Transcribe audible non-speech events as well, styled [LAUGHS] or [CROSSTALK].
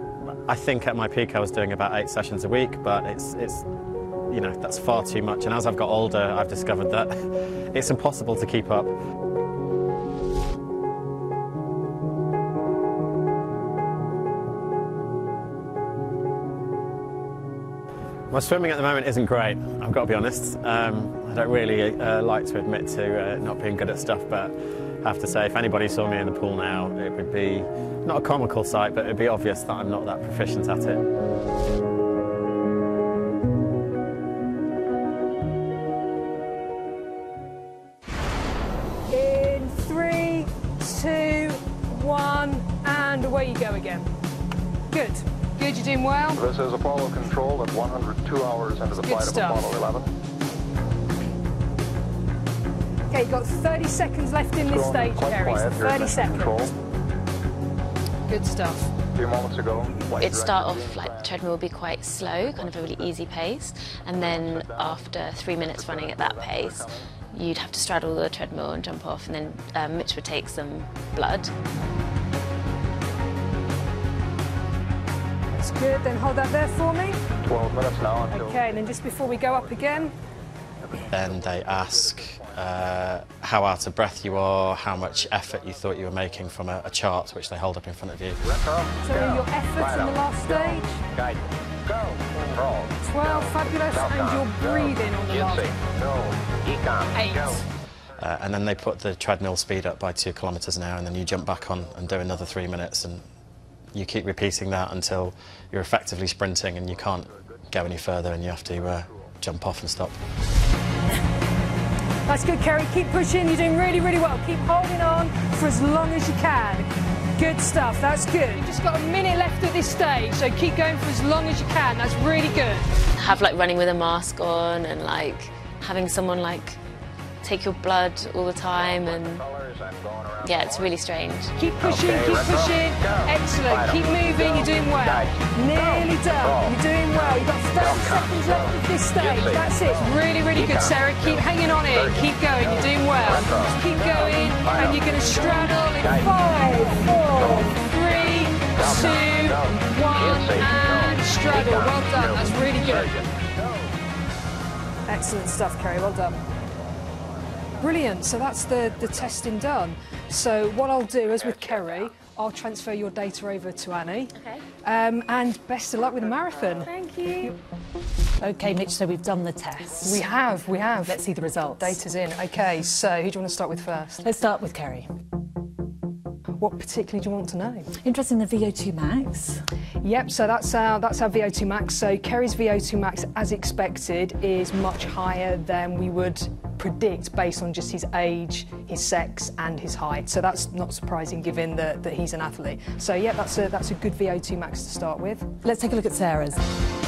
I think at my peak I was doing about eight sessions a week, but it's, it's you know, that's far too much. And as I've got older, I've discovered that [LAUGHS] it's impossible to keep up. My swimming at the moment isn't great, I've got to be honest. Um, I don't really uh, like to admit to uh, not being good at stuff, but I have to say, if anybody saw me in the pool now, it would be not a comical sight, but it would be obvious that I'm not that proficient at it. In three, two, one, and away you go again. Good. Good, you're doing well. This is Apollo Control at 102 hours into the Good flight stuff. of Apollo 11. Okay, you've got 30 seconds left in this stage, quite Kerry. so quiet here 30 seconds. Control. Good stuff. A few moments ago, It'd start off like the treadmill would be quite slow, kind of a really easy pace, and then after three minutes running at that pace, you'd have to straddle the treadmill and jump off, and then um, Mitch would take some blood. Good. Then hold that there for me. 12 minutes now until Okay, and then just before we go up again, Then they ask uh, how out of breath you are, how much effort you thought you were making from a, a chart which they hold up in front of you. so then your effort in the last stage. Guide. Go. Control. 12, fabulous, and your breathing on the last eight. Uh, and then they put the treadmill speed up by two kilometres an hour, and then you jump back on and do another three minutes, and you keep repeating that until you're effectively sprinting and you can't go any further, and you have to uh, jump off and stop. That's good, Kerry. Keep pushing. You're doing really, really well. Keep holding on for as long as you can. Good stuff. That's good. You've just got a minute left at this stage, so keep going for as long as you can. That's really good. Have like running with a mask on, and like having someone like take your blood all the time, and Colors and going around. yeah, it's really strange. Keep pushing, Okay, keep retro. pushing. Go. Excellent. Right Keep on. moving. You're doing well. Guide. Nearly done. Go. You're doing well. You've got 30 Go. seconds left at this stage. Good That's it. Really, really good, Go. Sarah. Keep hanging on in. Keep going. You're doing well. Retro. Just keep going, Right and you're going to straddle in Guide. five, four, three, Go. two, Go. one, Easy. and straddle. Econ. Well done. Go. That's really good. Surgeon. Excellent stuff, Kerry. Well done. Brilliant. So that's the, the testing done. So what I'll do, as with Kerry, I'll transfer your data over to Annie. Okay. Um, and best of luck with the marathon. Thank you. Okay, Mitch, so we've done the tests. We have, we have. Let's see the results. Data's in. Okay, so who do you want to start with first? Let's start with Kerry. What particularly do you want to know? Interest in the VO2 max? Yep, so that's our that's our VO2 max. So Kerry's VO2 max, as expected, is much higher than we would predict based on just his age, his sex, and his height. So that's not surprising given that, that he's an athlete. So yeah, that's a that's a good VO2 max to start with. Let's take a look at Sarah's.